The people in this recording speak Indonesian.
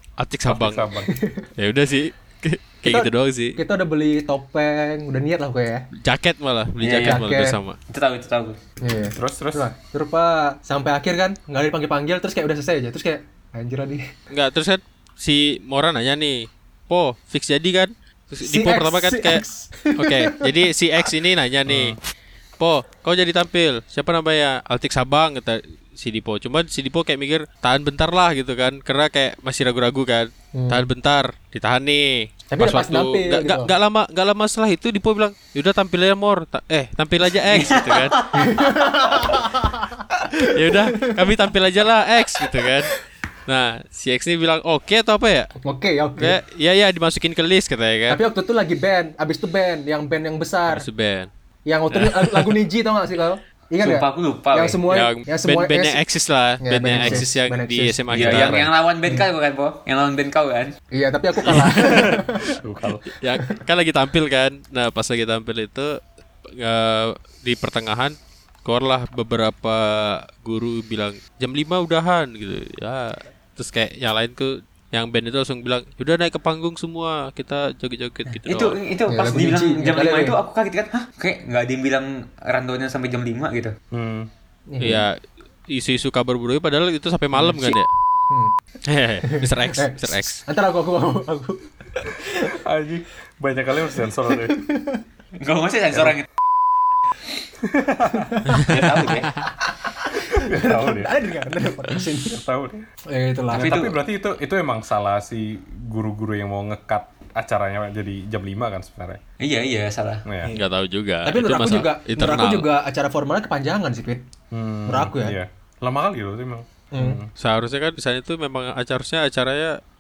Altix Abang. Sabah. Ya udah sih. Kayak gitu doang sih. Kita udah beli topeng, udah niat lah pokoknya ya. Jaket malah, beli Iya, jaket malah jaket. bersama. Itu tahu, itu tahu. Iya. terus terus Terus lah, terus Pak, sampai akhir kan nggak ada dipanggil panggil terus kayak udah selesai aja terus kayak anjir tadi Enggak, terus kan si Mora nanya nih, Po, fix jadi kan? Terus Si Dipo X, pertama kan si kayak, X. Oh. oke, jadi si X ini nanya nih, Po, kau jadi tampil, siapa namanya? Altik Sabang, kata si Dipo. Cuman si Dipo kayak mikir, tahan bentar lah gitu kan, karena kayak masih ragu-ragu kan, tahan bentar, ditahan nih. Hmm. Tapi Pas udah pas waktu tampil nggak gitu. nggak- nggak lama nggak lama setelah itu Dipo bilang, yaudah tampil aja Mor, Ta- eh tampil aja X gitu kan. ya udah kami tampil aja lah X gitu kan nah si X ini bilang oke atau apa ya oke ya oke kayak ya ya dimasukin ke list katanya kan tapi waktu itu lagi band abis itu band yang band yang besar Masuk band yang waktu itu lagu, lagu Niji tau gak sih kalau ingat nggak? Sumpah, aku lupa, yang weh. semua yang, yang semua S- band-bandnya Ya, Axis lah Ya, bandnya band Axis Axis, yang band di Axis. Ya, SMA Iya, kita yang, yang lawan band kau kan, Po? Yang lawan band kau kan? iya tapi aku kalah ya kan lagi tampil kan nah pas lagi tampil itu eh, di pertengahan keluar lah beberapa guru bilang jam 5 udahan gitu ya terus kayak yang lain tuh yang band itu langsung bilang udah naik ke panggung semua kita joget-joget gitu itu doang. itu Ya, pas lagu dibilang Niji, jam nggak 5 ada itu ya. aku kaget kan. Hah, kayak nggak ada yang bilang randonya sampai jam 5 gitu. hmm. Iya, isu-isu kabar buruknya padahal itu sampai malam kan ya. Hmm. Hehehe, Mr. X, Eh, Mr. X. antar aku aku aku, aku. Aji, banyak kali harus sensor deh. Enggak usah sensor orang. Ya tahu deh. Nggak tahu deh. ada nggak ada nggak podcast ini Nggak tahu deh. eh itulah Tapi, Tapi itu- berarti itu itu emang salah si guru-guru yang mau ngekat acaranya jadi jam 5 kan sebenarnya. Iya, iya, salah. Nah, ya. Enggak tahu juga. tapi menurut aku masalah juga menurut internal. aku juga acara formalnya kepanjangan sih Hmm. Pin Hmm, menurut aku ya Iya. Lama kali loh itu emang. Seharusnya kan misalnya itu memang acaranya acaranya